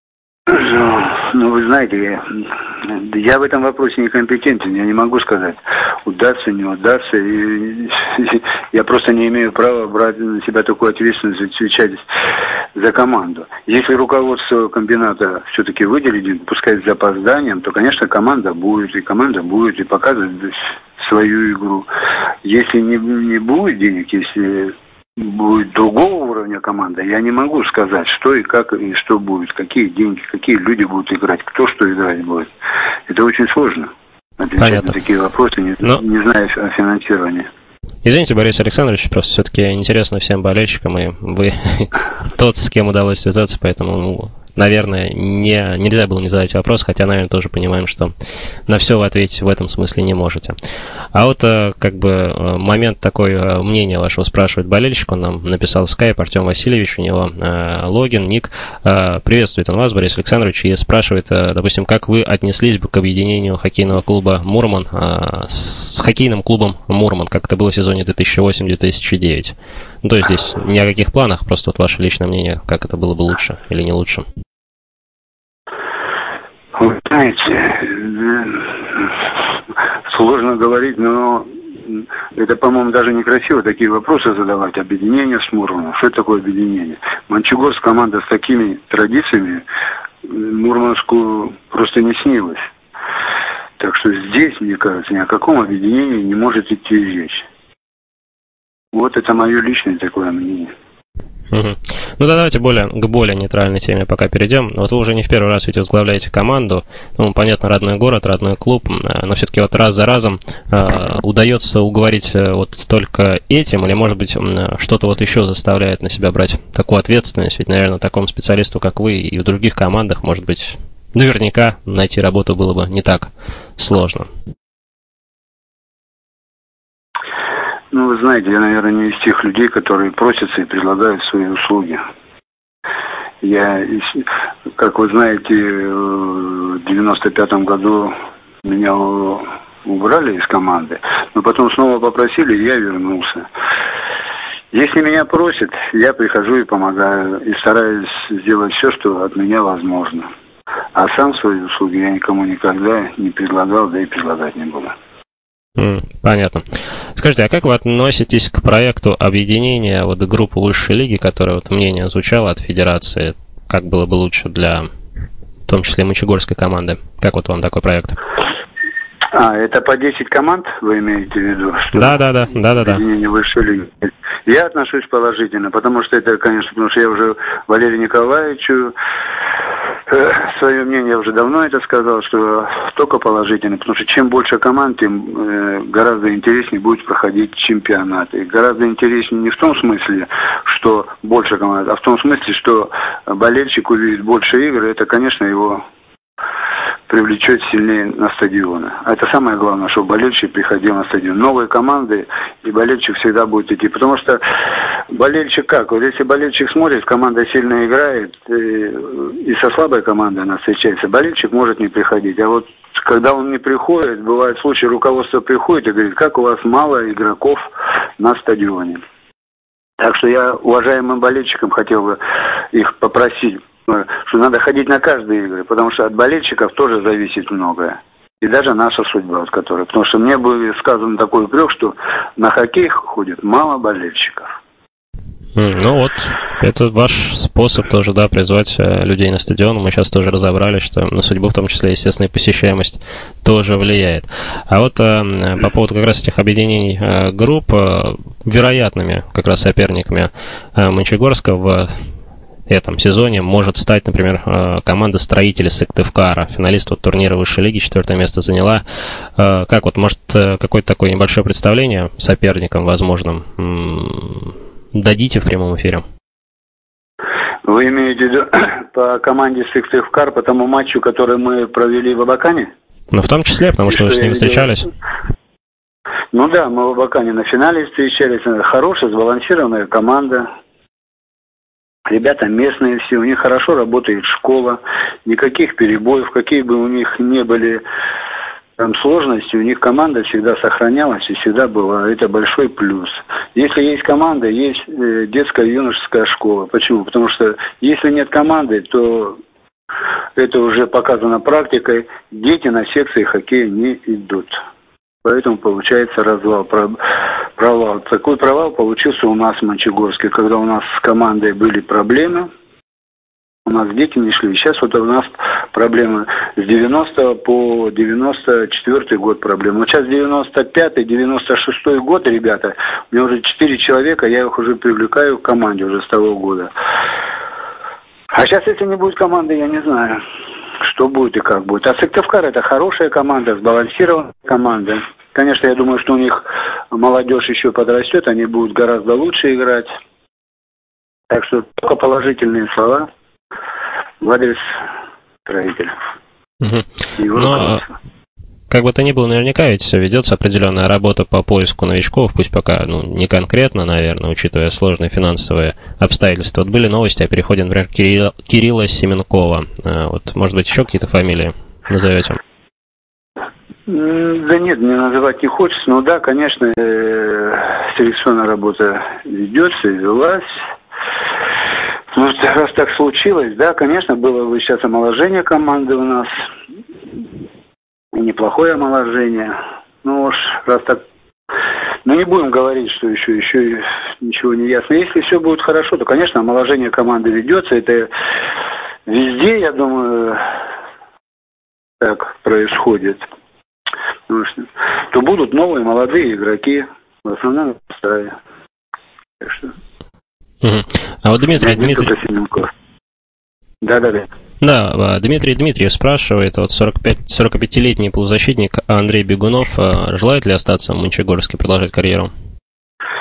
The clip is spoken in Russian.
Ну, вы знаете, я, я в этом вопросе некомпетентен, я не могу сказать, удастся, не удастся. И, и, я просто не имею права брать на себя такую ответственность, отвечать за команду. Если руководство комбината все-таки выделит, пускай с запозданием, то, конечно, команда будет, и команда будет, и показывать свою игру. Если не, не будет денег, если будет другого уровня команда, я не могу сказать, что и как и что будет, какие деньги, какие люди будут играть, кто что играть будет. Это очень сложно. Отвечать Понятно. на такие вопросы, не, Но... не зная о финансировании. Извините, Борис Александрович, просто все-таки интересно всем болельщикам, и вы тот, с кем удалось связаться, поэтому ну, наверное, не, нельзя было не задать вопрос, хотя, наверное, тоже понимаем, что на все вы ответить в этом смысле не можете. А вот э, как бы э, момент такой э, мнения вашего спрашивает болельщик, он нам написал в скайп, Артем Васильевич, у него логин, ник. Приветствует он вас, Борис Александрович, и спрашивает, допустим, как вы отнеслись бы к объединению хоккейного клуба «Мурман» с хоккейным клубом «Мурман», как это было в сезоне 2008-2009? Ну, то есть здесь ни о каких планах, просто вот ваше личное мнение, как это было бы лучше или не лучше? Вы знаете, сложно говорить, но это, по-моему, даже некрасиво такие вопросы задавать. Объединение с Мурманом. Что такое объединение? Мончегорск команда с такими традициями Мурманскую просто не снилось. Так что здесь, мне кажется, ни о каком объединении не может идти речь. Вот это мое личное такое мнение. Угу. Ну да, давайте более, к более нейтральной теме пока перейдем. Вот вы уже не в первый раз ведь возглавляете команду. Ну, понятно, родной город, родной клуб, э, но все-таки вот раз за разом э, удается уговорить э, вот только этим, или, может быть, что-то вот еще заставляет на себя брать такую ответственность? Ведь, наверное, такому специалисту, как вы, и в других командах, может быть, наверняка найти работу было бы не так сложно. Вы знаете, я, наверное, не из тех людей, которые просятся и предлагают свои услуги. Я, как вы знаете, в 95-м году меня убрали из команды, но потом снова попросили, и я вернулся. Если меня просят, я прихожу и помогаю, и стараюсь сделать все, что от меня возможно. А сам свои услуги я никому никогда не предлагал, да и предлагать не буду. Понятно. Скажите, а как вы относитесь к проекту объединения вот группы высшей лиги, которое вот мнение звучало от федерации, как было бы лучше для, в том числе, Мочегорской команды? Как вот вам такой проект? А, это по 10 команд вы имеете в виду? Да, да, да, да, да, да. Объединение высшей лиги. Я отношусь положительно, потому что это, конечно, потому что я уже Валерию Николаевичу свое мнение уже давно это сказал, что только положительно, потому что чем больше команд, тем э, гораздо интереснее будет проходить чемпионат. И гораздо интереснее не в том смысле, что больше команд, а в том смысле, что болельщик увидит больше игр, это, конечно, его привлечет сильнее на стадионы. А это самое главное, чтобы болельщик приходил на стадион. Новые команды, и болельщик всегда будет идти. Потому что болельщик как? Вот если болельщик смотрит, команда сильно играет, и, и со слабой командой она встречается, болельщик может не приходить. А вот когда он не приходит, бывает случаи, руководство приходит и говорит, как у вас мало игроков на стадионе. Так что я уважаемым болельщикам хотел бы их попросить что надо ходить на каждые игры, потому что от болельщиков тоже зависит многое. И даже наша судьба, вот которая. Потому что мне было сказано такой упрек, что на хоккей ходит мало болельщиков. Ну вот, это ваш способ тоже, да, призвать э, людей на стадион. Мы сейчас тоже разобрали, что на судьбу, в том числе, естественно, и посещаемость тоже влияет. А вот э, по поводу как раз этих объединений э, групп, э, вероятными как раз соперниками э, Мончегорска в этом сезоне может стать, например, э, команда строителей Сыктывкара, финалист вот турнира высшей лиги, четвертое место заняла. Э, как вот, может, какое-то такое небольшое представление соперникам возможным дадите в прямом эфире? Вы имеете в виду по команде Сыктывкар, по тому матчу, который мы провели в Абакане? Ну, в том числе, потому что, что вы с ними встречались. Ну да, мы в Абакане на финале встречались. Хорошая, сбалансированная команда. Ребята местные все, у них хорошо работает школа, никаких перебоев, какие бы у них не были там сложности, у них команда всегда сохранялась и всегда была. Это большой плюс. Если есть команда, есть э, детская юношеская школа. Почему? Потому что если нет команды, то это уже показано практикой, дети на секции хоккея не идут. Поэтому получается развал, провал. Такой провал получился у нас в Мончегорске, когда у нас с командой были проблемы, у нас дети не шли. Сейчас вот у нас проблемы с 90 по 94 год проблемы. Вот сейчас 95-96 год, ребята, у меня уже 4 человека, я их уже привлекаю к команде уже с того года. А сейчас, если не будет команды, я не знаю, что будет и как будет. А Сыктывкар это хорошая команда, сбалансированная команда. Конечно, я думаю, что у них молодежь еще подрастет, они будут гораздо лучше играть. Так что только положительные слова в адрес строителя. Угу. Но, как бы то ни было, наверняка ведь все ведется определенная работа по поиску новичков, пусть пока ну, не конкретно, наверное, учитывая сложные финансовые обстоятельства. Вот были новости о переходе, например, Кирилла, Кирилла Семенкова. А, вот, может быть, еще какие-то фамилии назовете? Да нет, мне называть не хочется, но да, конечно, э, селекционная работа ведется и велась. Ну, раз так случилось, да, конечно, было бы сейчас омоложение команды у нас. Неплохое омоложение. Ну уж, раз так... Ну, не будем говорить, что еще, еще ничего не ясно. Если все будет хорошо, то, конечно, омоложение команды ведется. Это везде, я думаю, так происходит. Ну, то будут новые молодые игроки в основном в составе. Так что... А вот Дмитрий, Дмитрий... Да, да, да. Да, Дмитрий Дмитриев спрашивает, вот 45, 45-летний полузащитник Андрей Бегунов а, желает ли остаться в Мончегорске, продолжать карьеру?